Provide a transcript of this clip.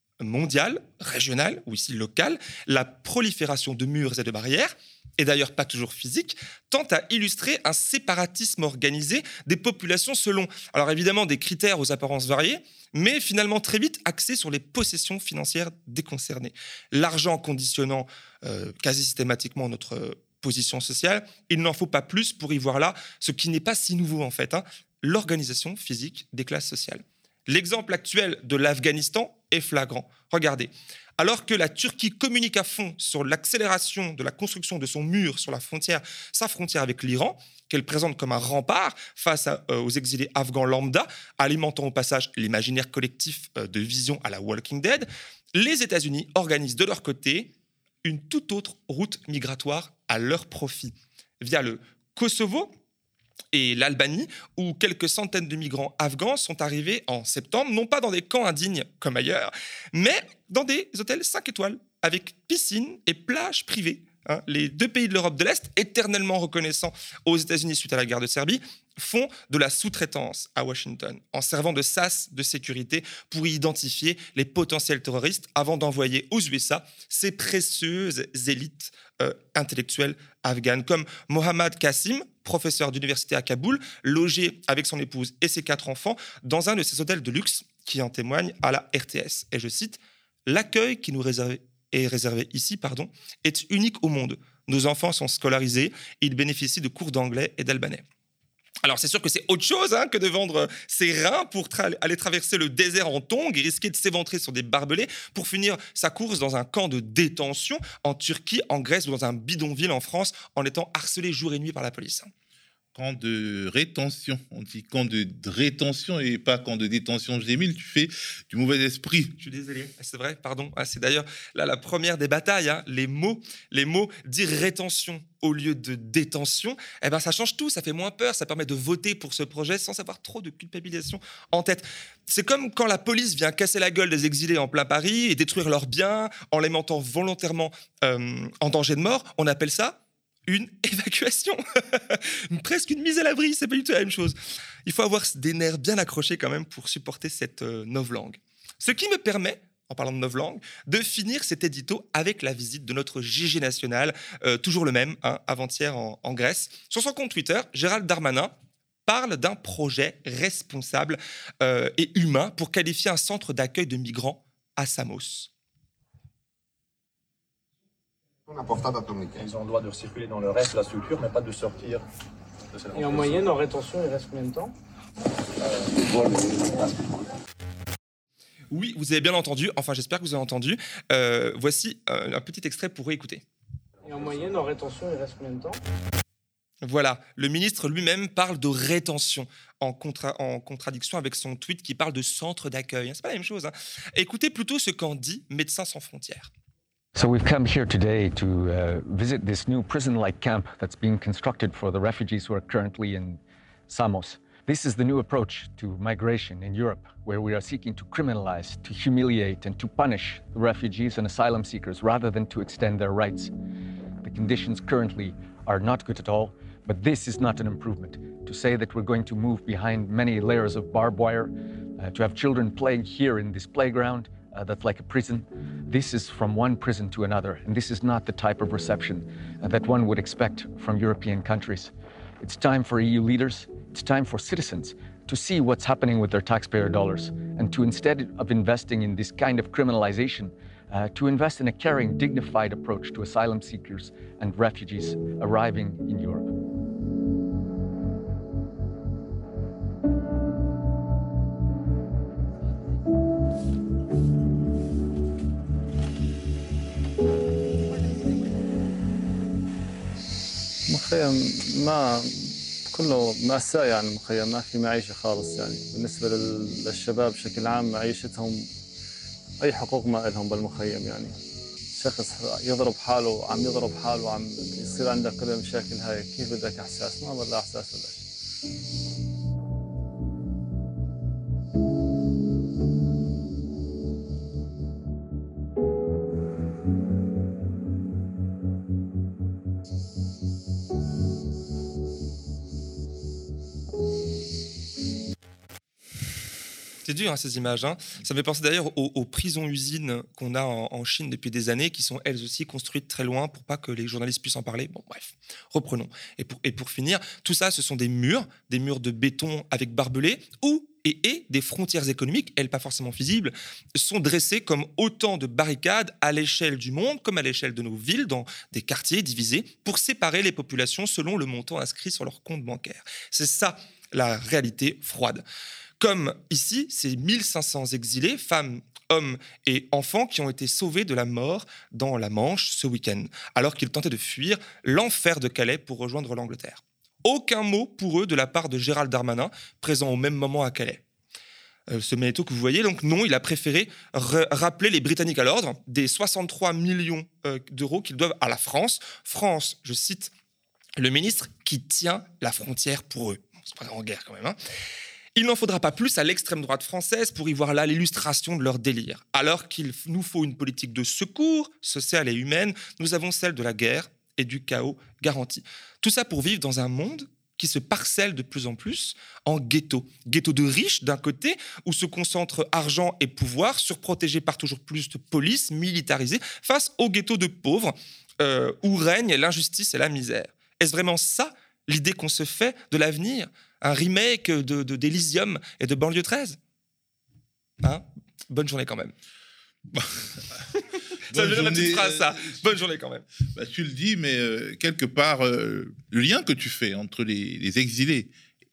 mondiale, régionale ou ici locale, la prolifération de murs et de barrières, et d'ailleurs pas toujours physique, tend à illustrer un séparatisme organisé des populations selon, alors évidemment, des critères aux apparences variées, mais finalement très vite axés sur les possessions financières des concernés. L'argent conditionnant euh, quasi systématiquement notre position sociale, il n'en faut pas plus pour y voir là ce qui n'est pas si nouveau en fait, hein, l'organisation physique des classes sociales. L'exemple actuel de l'Afghanistan est flagrant. Regardez, alors que la Turquie communique à fond sur l'accélération de la construction de son mur sur la frontière, sa frontière avec l'Iran, qu'elle présente comme un rempart face euh, aux exilés afghans lambda, alimentant au passage l'imaginaire collectif euh, de vision à la Walking Dead, les États-Unis organisent de leur côté une toute autre route migratoire à leur profit, via le Kosovo, et l'Albanie, où quelques centaines de migrants afghans sont arrivés en septembre, non pas dans des camps indignes comme ailleurs, mais dans des hôtels 5 étoiles, avec piscine et plage privée. Hein. les deux pays de l'Europe de l'Est, éternellement reconnaissants aux États-Unis suite à la guerre de Serbie, font de la sous-traitance à Washington, en servant de sas de sécurité pour identifier les potentiels terroristes avant d'envoyer aux USA ces précieuses élites euh, intellectuelles afghanes, comme Mohammad Qasim, professeur d'université à Kaboul, logé avec son épouse et ses quatre enfants dans un de ces hôtels de luxe qui en témoigne à la RTS. Et je cite L'accueil qui nous est réservé ici pardon, est unique au monde. Nos enfants sont scolarisés, ils bénéficient de cours d'anglais et d'albanais. Alors c'est sûr que c'est autre chose hein, que de vendre ses reins pour aller traverser le désert en tongs et risquer de s'éventrer sur des barbelés pour finir sa course dans un camp de détention en Turquie, en Grèce ou dans un bidonville en France en étant harcelé jour et nuit par la police camp de rétention. On dit camp de rétention et pas camp de détention. Jémile, tu fais du mauvais esprit. Je suis désolé. Ah, c'est vrai, pardon. Ah, c'est d'ailleurs la première des batailles. Hein. Les mots, les mots dire rétention au lieu de détention, eh ben ça change tout. Ça fait moins peur. Ça permet de voter pour ce projet sans avoir trop de culpabilisation en tête. C'est comme quand la police vient casser la gueule des exilés en plein Paris et détruire leurs biens en les mentant volontairement euh, en danger de mort. On appelle ça une évacuation. Presque une mise à l'abri, c'est pas du tout la même chose. Il faut avoir des nerfs bien accrochés quand même pour supporter cette euh, novlangue. Ce qui me permet, en parlant de novlangue, de finir cet édito avec la visite de notre GG national, euh, toujours le même, hein, avant-hier en, Grèce. Sur son compte Twitter, Gérald Darmanin parle d'un projet responsable euh, et humain pour qualifier un centre d'accueil de migrants à Samos. Ils ont le droit de circuler dans le reste de la structure, mais pas de sortir Et en moyenne, en rétention, il reste combien de temps? Oui, vous avez bien entendu, enfin j'espère que vous avez entendu. Euh, voici euh, un petit extrait pour écouter. Et en moyenne, en rétention, il reste combien de temps? Voilà, le ministre lui-même parle de rétention en, contradiction avec son tweet qui parle de centre d'accueil. C'est pas la même chose. Hein. Écoutez plutôt ce qu'en dit Médecins sans frontières. So we've come here today to uh, visit this new prison-like camp that's being constructed for the refugees who are currently in Samos. This is the new approach to migration in Europe, where we are seeking to criminalize, to humiliate, and to punish the refugees and asylum seekers rather than to extend their rights. The conditions currently are not good at all, but this is not an improvement. To say that we're going to move behind many layers of barbed wire, uh, to have children playing here in this playground uh, that's like a prison, this is from one prison to another, and this is not the type of reception uh, that one would expect from European countries. It's time for EU leaders, it's time for citizens to see what's happening with their taxpayer dollars, and to instead of investing in this kind of criminalization, uh, to invest in a caring, dignified approach to asylum seekers and refugees arriving in Europe. ما كله مأساة يعني مخيم ما في معيشة خالص يعني. بالنسبة للشباب بشكل عام معيشتهم أي حقوق ما لهم بالمخيم يعني. شخص يضرب حاله عم يضرب حاله وعم يصير عنده كل المشاكل هاي كيف بدك إحساس؟ ما بدها إحساس ولا شيء. Hein, ces images. Hein. Ça me fait penser d'ailleurs aux, prisons-usines qu'on a en, Chine depuis des années, qui sont elles aussi construites très loin pour pas que les journalistes puissent en parler. Bon, bref, reprenons. Et pour, et pour finir, tout ça, ce sont des murs, des murs de béton avec barbelés, ou et, des frontières économiques, elles pas forcément visibles, sont dressées comme autant de barricades à l'échelle du monde, comme à l'échelle de nos villes, dans des quartiers divisés, pour séparer les populations selon le montant inscrit sur leur compte bancaire. C'est ça la réalité froide. Comme ici, ces 1500 exilés, femmes, hommes et enfants qui ont été sauvés de la mort dans la Manche ce week-end, alors qu'ils tentaient de fuir l'enfer de Calais pour rejoindre l'Angleterre. Aucun mot pour eux de la part de Gérald Darmanin, présent au même moment à Calais. Euh, ce magnéto que vous voyez, donc non, il a préféré rappeler les Britanniques à l'ordre des 63 millions euh, d'euros qu'ils doivent à la France. France, je cite le ministre, qui tient la frontière pour eux. C'est pas en guerre quand même. Hein. Il n'en faudra pas plus à l'extrême droite française pour y voir là l'illustration de leur délire. Alors qu'il nous faut une politique de secours sociale et humaine, nous avons celle de la guerre et du chaos garanti. Tout ça pour vivre dans un monde qui se parcelle de plus en plus en ghetto. Ghetto de riches d'un côté, où se concentrent argent et pouvoir, surprotégés par toujours plus de police militarisée, face au ghetto de pauvres, euh, où règne l'injustice et la misère. Est-ce vraiment ça l'idée qu'on se fait de l'avenir? Un remake de, d'Elysium et de Banlieue 13 hein? Bonne journée quand même. ça veut la petite phrase, ça. Bonne journée quand même. Bah, tu le dis, mais euh, quelque part, euh, le lien que tu fais entre les, les exilés